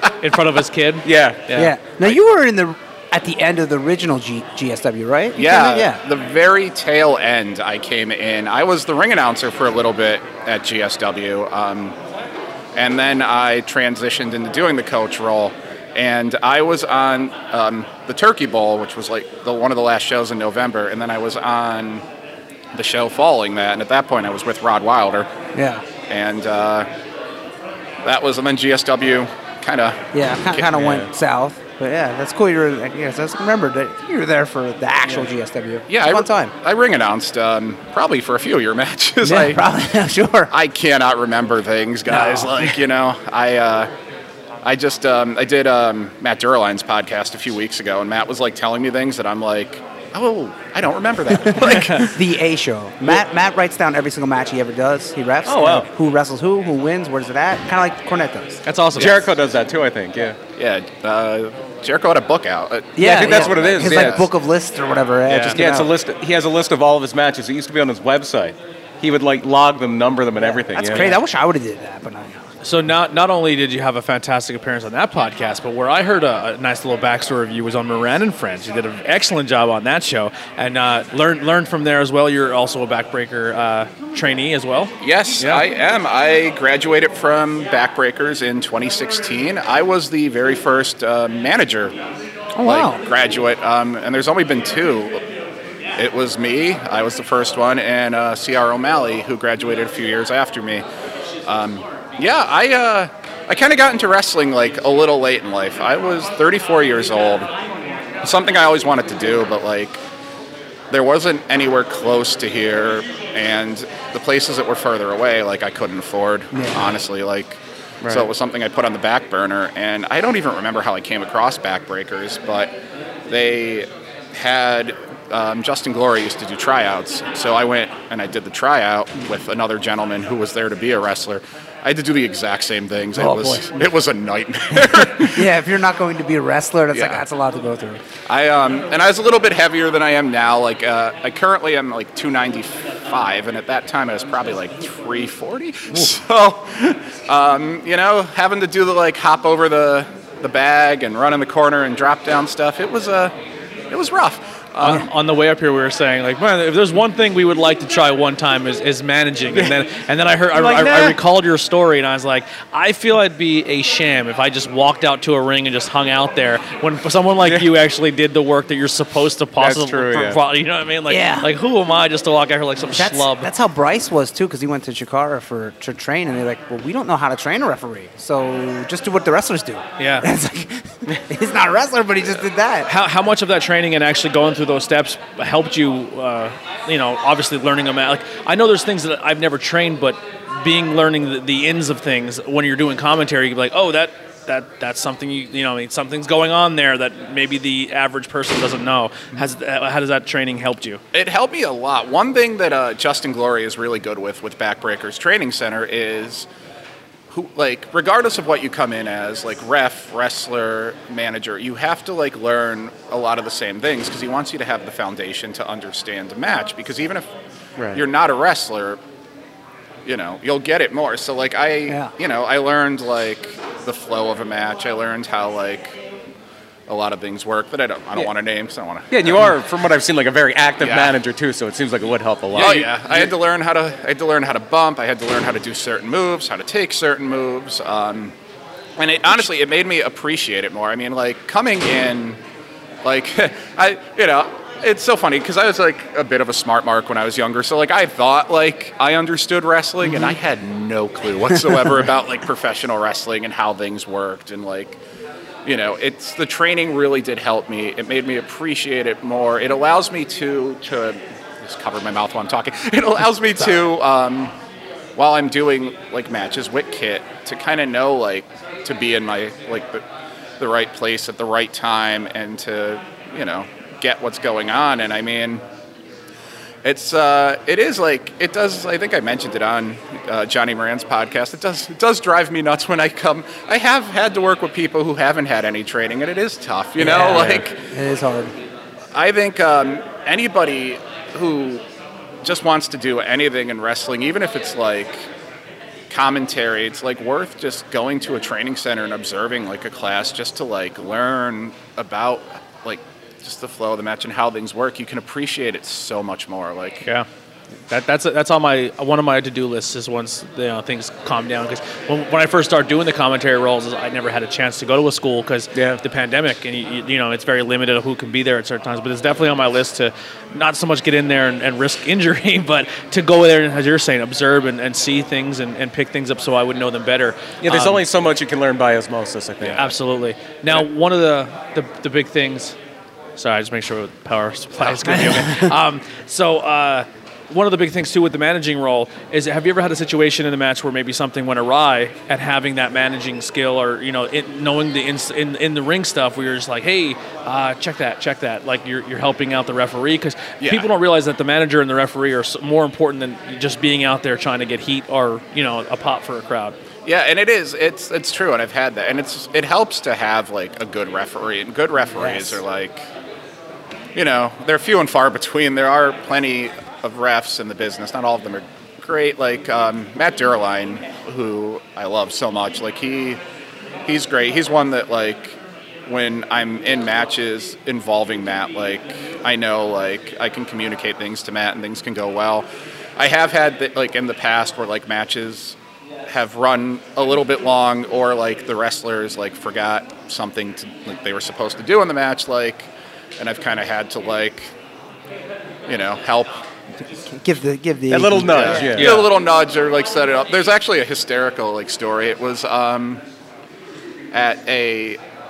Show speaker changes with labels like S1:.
S1: in front of his kid.
S2: yeah.
S3: Yeah. Now you were in the at the end of the original G, GSW, right? You
S4: yeah,
S3: came in? Yeah.
S4: the very tail end I came in. I was the ring announcer for a little bit at GSW, um, and then I transitioned into doing the coach role. And I was on um, the Turkey Bowl, which was like the, one of the last shows in November, and then I was on the show following that. And at that point, I was with Rod Wilder.
S3: Yeah.
S4: and uh, that was and then GSW kind of
S3: Yeah. Kind, kind of went south, but yeah, that's cool. You're yes, I remember that you were there for the actual GSW.
S4: yeah
S3: It's a
S4: I,
S3: fun time.
S4: I ring announced um, probably for a few of your matches
S3: Yeah,
S4: I,
S3: probably sure.
S4: I cannot remember things guys
S3: No.
S4: like you know I uh, I just um, I did um, Matt Durline's podcast a few weeks ago and Matt was like telling me things that I'm like oh I don't remember that like
S3: The A show. Matt Matt writes down every single match he ever does. He refs.
S1: Oh, wow.
S3: uh, Who wrestles who? Who wins? Where's it at? Kind of like Cornette does.
S1: That's awesome.
S2: Jericho does that too, I think. Yeah.
S4: yeah uh, Jericho had a book out Uh,
S2: I think that's what it is,
S3: His
S2: yeah.
S3: like book of lists or whatever. Yeah. it just
S2: yeah,
S3: came
S2: it's a
S3: out.
S2: list. He has a list of all of his matches. It used to be on his website. He would like log them, number them, and everything.
S3: That's
S2: yeah.
S3: crazy. I wish I would have did that, but I.
S1: So not not only did you have a fantastic appearance on that podcast, but where I heard a, a nice little backstory of you was on Moran and Friends. You did an excellent job on that show, and uh, learn learned from there as well. You're also a backbreaker uh, trainee as well.
S4: Yes,
S1: Yeah.
S4: I am. I graduated from Backbreakers in 2016. I was the very first uh, manager
S3: Oh wow.
S4: like, graduate, um, and there's only been two It was me. I was the first one, and uh, C.R. O'Malley, who graduated a few years after me. Um, yeah, I uh, I kind of got into wrestling like a little late in life. I was 34 years old. Something I always wanted to do, but like there wasn't anywhere close to here, and the places that were further away, like I couldn't afford. Honestly, like.
S2: Right.
S4: So it was something I put on the back burner, and I don't even remember how I came across Backbreakers, but they had um, Justin Glory used to do tryouts, so I went and I did the tryout with another gentleman who was there to be a wrestler. I had to do the exact same things.
S3: Oh,
S4: it was
S3: boy.
S4: it was a nightmare.
S3: yeah, if you're not going to be a wrestler, that's like
S4: Yeah.
S3: that's a lot to go through.
S4: I um and I was a little bit heavier than I am now. Like uh, I currently am like 295, and at that time I was probably like 340. So, um, you know, having to do the like hop over the the bag and run in the corner and drop down stuff, it was uh, it was rough.
S1: on, on the way up here, we were saying like, man, if there's one thing we would like to try one time is, is managing, and then and then I heard I,
S4: Like,
S1: I, I
S4: nah.
S1: recalled your story, and I was like, I feel I'd be a sham if I just walked out to a ring and just hung out there when someone like you actually did the work that you're supposed to possibly,
S2: true, yeah.
S1: you know what I mean? Like,
S3: Yeah.
S1: like who am I just to walk out here like some
S3: That's
S1: schlub?
S3: that's how Bryce was too, because he went to Chikara for to train, and they're like, "Well, we don't know how to train a referee, so just do what the wrestlers do."
S1: Yeah.
S3: it's like he's not a wrestler, but he just did that.
S1: how, how much of that training and actually going through those steps helped you uh, you know obviously learning them out like i know there's things that i've never trained but being learning the, the ins of things when you're doing commentary you'd be like oh that that that's something you you know I mean, something's going on there that maybe the average person doesn't know has how does that training helped you
S4: It helped me a lot. One thing that uh, Justin Glory is really good with with Backbreakers Training Center is, who like regardless of what you come in as, like ref, wrestler, manager, you have to like learn a lot of the same things because he wants you to have the foundation to understand a match. Because even if
S2: Right.
S4: you're not a wrestler, you know you'll get it more. So like I,
S3: Yeah.
S4: you know, I learned like the flow of a match. I learned how like a lot of things work that I don't. I don't want to name because I don't want to.
S2: Yeah, and you are, from what I've seen, like a very active
S4: Yeah.
S2: manager too. So it seems like it would help a lot.
S4: Oh yeah, I had to learn how to. I had to learn how to bump. I had to learn how to do certain moves, how to take certain moves. Um, and it honestly, it made me appreciate it more. I mean, like coming in, like I, you know, it's so funny because I was like a bit of a smart mark when I was younger. So like I thought like I understood wrestling, and I had no clue whatsoever about like professional wrestling and how things worked, and like you know, it's the training really did help me. It made me appreciate it more. It allows me to to just cover my mouth while I'm talking. It allows me to um, while I'm doing like matches with Kit to kind of know like to be in my like the, the right place at the right time and to you know get what's going on. And I mean. It's uh, it is like it does. I think I mentioned it on uh, Johnny Moran's podcast. It does it does drive me nuts when I come. I have had to work with people who haven't had any training, and it is tough. You know,
S3: Yeah.
S4: like
S3: It is hard.
S4: I think um, anybody who just wants to do anything in wrestling, even if it's like commentary, it's like worth just going to a training center and observing like a class just to like learn about like just the flow of the match and how things work. You can appreciate it so much more. Like.
S1: Yeah. That, that's that's on my one of my to do lists is once you know, things calm down because when, when I first started doing the commentary roles is I never had a chance to go to a school because
S2: Yeah.
S1: the pandemic and you- you, you know it's very limited of who can be there at certain times but it's definitely on my list to not so much get in there and, and risk injury but to go there and as you're saying observe and, and see things and, and pick things up so I would know them better
S2: Yeah, there's
S1: Um,
S2: only so much you can learn by osmosis, I think.
S1: Absolutely. Now, one of the, the, the big things. Sorry, I just make sure the power supply is going to be okay. Um, so, uh, one of the big things too with the managing role is: Have you ever had a situation in the match where maybe something went awry, and having that managing skill or you know it, knowing the in, in in the ring stuff, where you're just like, hey, uh, check that, check that, like you're you're helping out the referee because
S4: Yeah.
S1: people don't realize that the manager and the referee are s- more important than just being out there trying to get heat or you know a pop for a crowd.
S4: Yeah, and it is. It's it's true, and I've had that, and it's it helps to have like a good referee, and good referees
S3: Yes.
S4: are like, you know, they're few and far between. There are plenty of refs in the business. Not all of them are great. Like um, Matt Durline, who I love so much. Like he he's great. He's one that like when I'm in matches involving Matt, like I know like I can communicate things to Matt and things can go well. I have had that like in the past where like matches have run a little bit long or like the wrestlers like forgot something to, like they were supposed to do in the match like and I've kind of had to like you know, help.
S3: Give the give the
S2: That little nudge, yeah.
S4: You know, a little nudge or like set it up. There's actually a hysterical like story. It was um, at a